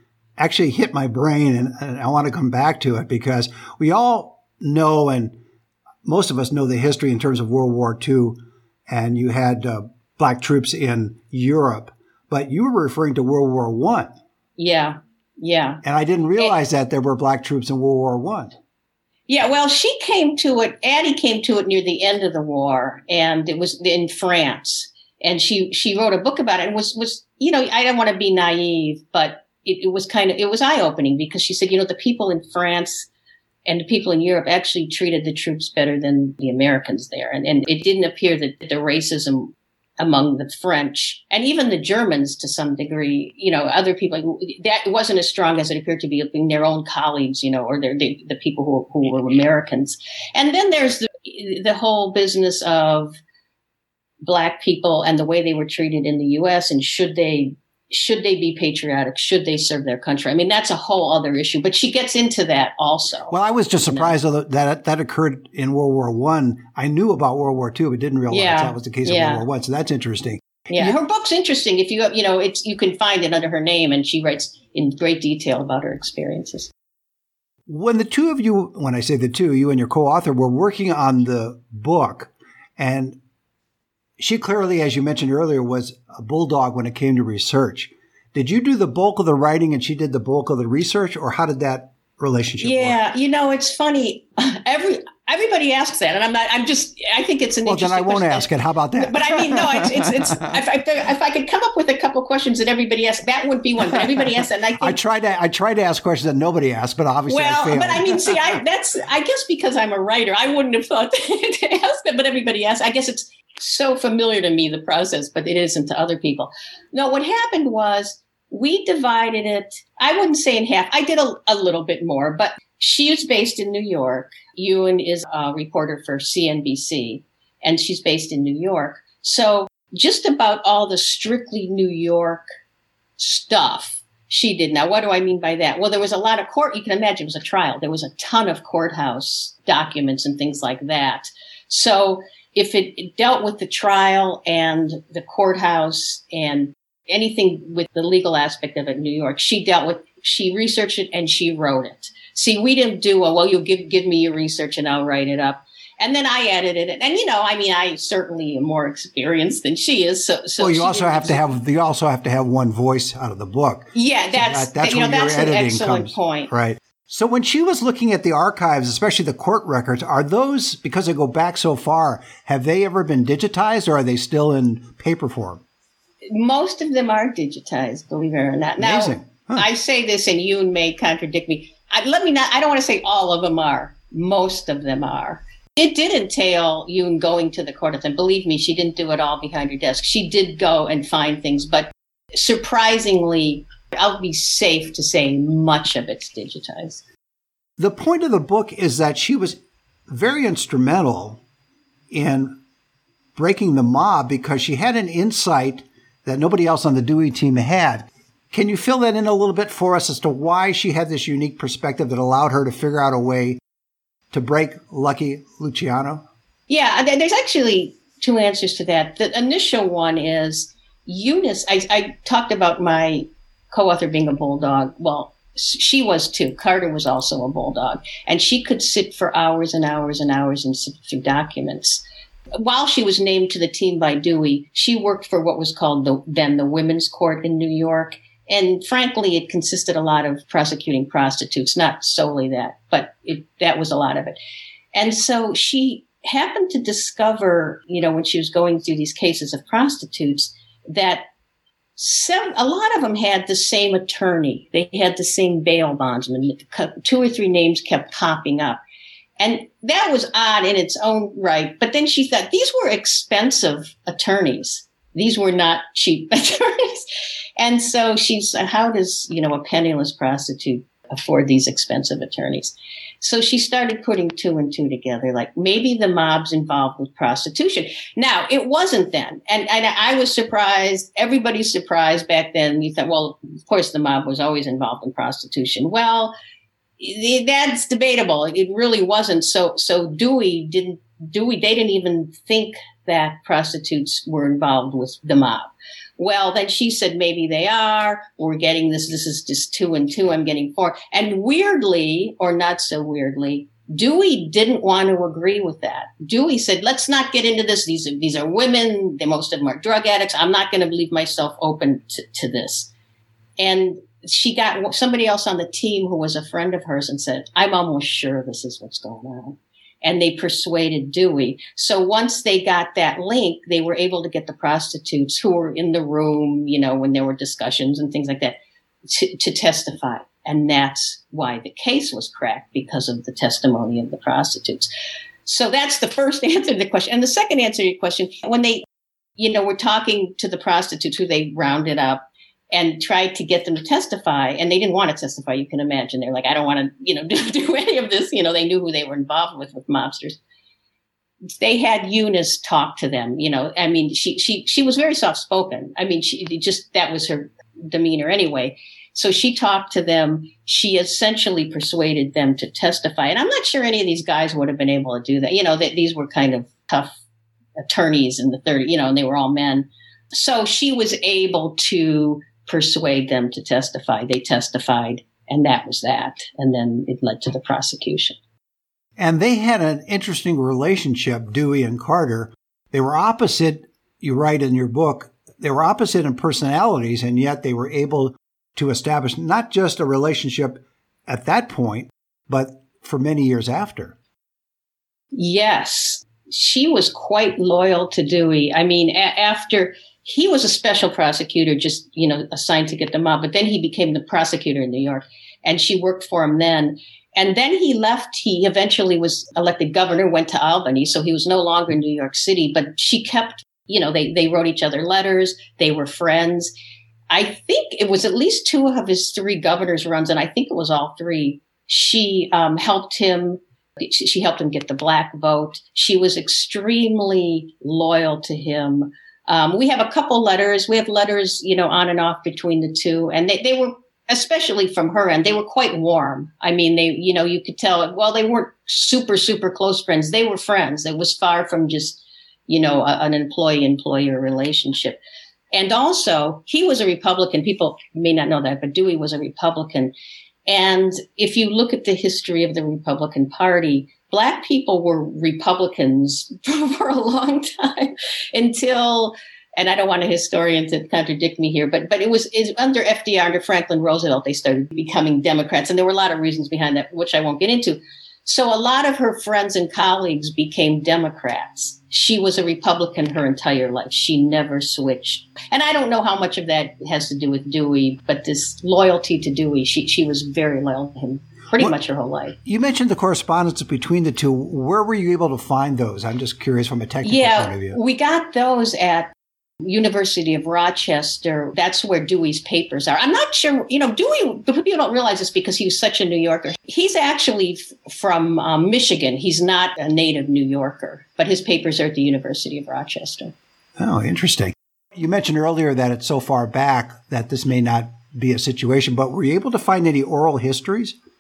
actually hit my brain, and, and I want to come back to it because we all know, and most of us know the history in terms of World War II, and you had uh, black troops in Europe, but you were referring to World War One. Yeah, yeah. And I didn't realize it, that there were black troops in World War One. Yeah, well, she came to it. Addie came to it near the end of the war, and it was in France. And she she wrote a book about it. And was was you know I don't want to be naive, but it, it was kind of it was eye opening because she said you know the people in France and the people in Europe actually treated the troops better than the Americans there, and and it didn't appear that the racism among the French and even the Germans to some degree, you know, other people that wasn't as strong as it appeared to be in their own colleagues, you know, or their, the, the people who, who were Americans. And then there's the, the whole business of black people and the way they were treated in the U.S. and should they should they be patriotic? Should they serve their country? I mean, that's a whole other issue, but she gets into that also. Well, I was just surprised you know? that that occurred in World War One. I. I knew about World War Two, but didn't realize yeah. that was the case yeah. of World War One. So that's interesting. Yeah, her book's interesting. If you you know, it's you can find it under her name, and she writes in great detail about her experiences. When the two of you, when I say the two, you and your co-author were working on the book, and she clearly, as you mentioned earlier, was a bulldog when it came to research. Did you do the bulk of the writing and she did the bulk of the research, or how did that relationship yeah, work? you know, it's funny. Every everybody asks that, and I'm not. I'm just. I think it's an. Well, then I won't ask it. How about that? But, I mean, no. It's it's. it's if, I, if I could come up with a couple questions that everybody asks, that would be one. But everybody asks that. And I, think, I tried to. I tried to ask questions that nobody asked, but obviously, well, I but I mean, see, I that's. I guess because I'm a writer, I wouldn't have thought to ask that, but everybody asks. I guess it's so familiar to me the process, but it isn't to other people. No, what happened was we divided it. I wouldn't say in half. I did a, a little bit more, but she is based in New York. Yun is a reporter for CNBC, and she's based in New York. So just about all the strictly New York stuff she did. Now, what do I mean by that? Well, there was a lot of court. You can imagine it was a trial. There was a ton of courthouse documents and things like that. So if it dealt with the trial and the courthouse and anything with the legal aspect of it in New York, she dealt with, she researched it and she wrote it. See, we didn't do a, well, you give, give me your research and I'll write it up. And then I edited it. And, you know, I mean, I certainly am more experienced than she is. So, so well, you also have to have, you also have to have one voice out of the book. Yeah, that's, so that, that's you know, that's an excellent comes, point. Right. So when she was looking at the archives, especially the court records, are those, because they go back so far, have they ever been digitized or are they still in paper form? Most of them are digitized, believe it or not. Now, Amazing. Huh. I say this and you may contradict me. I, let me not, I don't want to say all of them are. Most of them are. It did entail Yun going to the court, and believe me, she didn't do it all behind her desk. She did go and find things, but surprisingly, I'll be safe to say much of it's digitized. The point of the book is that she was very instrumental in breaking the mob because she had an insight that nobody else on the Dewey team had. Can you fill that in a little bit for us as to why she had this unique perspective that allowed her to figure out a way to break Lucky Luciano? Yeah, there's actually two answers to that. The initial one is Eunice. I, I talked about my co-author being a bulldog. Well, she was too. Carter was also a bulldog, and she could sit for hours and hours and hours and sit through documents. While she was named to the team by Dewey, she worked for what was called the, then the Women's Court in New York, and frankly, it consisted a lot of prosecuting prostitutes, not solely that, but it, that was a lot of it. And so she happened to discover, you know, when she was going through these cases of prostitutes, that some, a lot of them had the same attorney. They had the same bail bondsman. Two or three names kept popping up. And that was odd in its own right. But then she thought these were expensive attorneys. These were not cheap attorneys. And so she's, how does, you know, a penniless prostitute afford these expensive attorneys? So she started putting two and two together, like maybe the mob's involved with prostitution. Now, it wasn't then. And, and I was surprised. Everybody's surprised back then. You thought, well, of course, the mob was always involved in prostitution. Well, that's debatable. It really wasn't. So, so Dewey didn't, Dewey, they didn't even think that prostitutes were involved with the mob. Well, then she said, maybe they are. We're getting this. This is just two and two. I'm getting four. And weirdly, or not so weirdly, Dewey didn't want to agree with that. Dewey said, let's not get into this. These are, these are women. Most of them are drug addicts. I'm not going to leave myself open to, to this. And she got somebody else on the team who was a friend of hers and said, I'm almost sure this is what's going on and they persuaded Dewey. So once they got that link, they were able to get the prostitutes who were in the room, you know, when there were discussions and things like that to, to testify. And that's why the case was cracked because of the testimony of the prostitutes. So that's the first answer to the question. And the second answer to your question, when they, you know, were talking to the prostitutes who they rounded up, and tried to get them to testify and they didn't want to testify you can imagine. They're like i don't want to you know do, do any of this you know they knew who they were involved with with mobsters. They had eunice talk to them you know i mean she she she was very soft spoken i mean she just that was her demeanor anyway. So she talked to them. She essentially persuaded them to testify and i'm not sure any of these guys would have been able to do that. You know that these were kind of tough attorneys in the 30 you know and they were all men. So she was able to persuade them to testify. They testified, and that was that. And then it led to the prosecution. And they had an interesting relationship, Dewey and Carter. They were opposite, you write in your book, they were opposite in personalities, and yet they were able to establish not just a relationship at that point, but for many years after. Yes. She was quite loyal to Dewey. I mean, a- after he was a special prosecutor, just, you know, assigned to get them out. But then he became the prosecutor in New York and she worked for him then. And then he left. He eventually was elected governor, went to Albany. So he was no longer in New York City, but she kept, you know, they, they wrote each other letters. They were friends. I think it was at least two of his three governor's runs. And I think it was all three She um, helped him. She helped him get the black vote. She was extremely loyal to him. Um, we have a couple letters. We have letters, you know, on and off between the two, and they, they were especially from her end, they were quite warm. I mean, they, you know, you could tell, well, they weren't super, super close friends. They were friends. It was far from just, you know, a, an employee employer relationship. And also, he was a Republican. People may not know that, but Dewey was a Republican. And if you look at the history of the Republican Party, Black people were Republicans for a long time until and I don't want a historian to contradict me here, but but it was under FDR, under Franklin Roosevelt, they started becoming Democrats, and there were a lot of reasons behind that, which I won't get into. So a lot of her friends and colleagues became Democrats. She was a Republican her entire life. She never switched. And I don't know how much of that has to do with Dewey, but this loyalty to Dewey, she she was very loyal to him pretty much your whole life. You mentioned the correspondence between the two. Where were you able to find those? I'm just curious from a technical yeah, point of view. We got those at University of Rochester. That's where Dewey's papers are. I'm not sure, you know, Dewey, people don't realize this because he was such a New Yorker. He's actually f- from um, Michigan. He's not a native New Yorker, but his papers are at the University of Rochester. Oh, interesting. You mentioned earlier that it's so far back that this may not be a situation, but were you able to find any oral histories?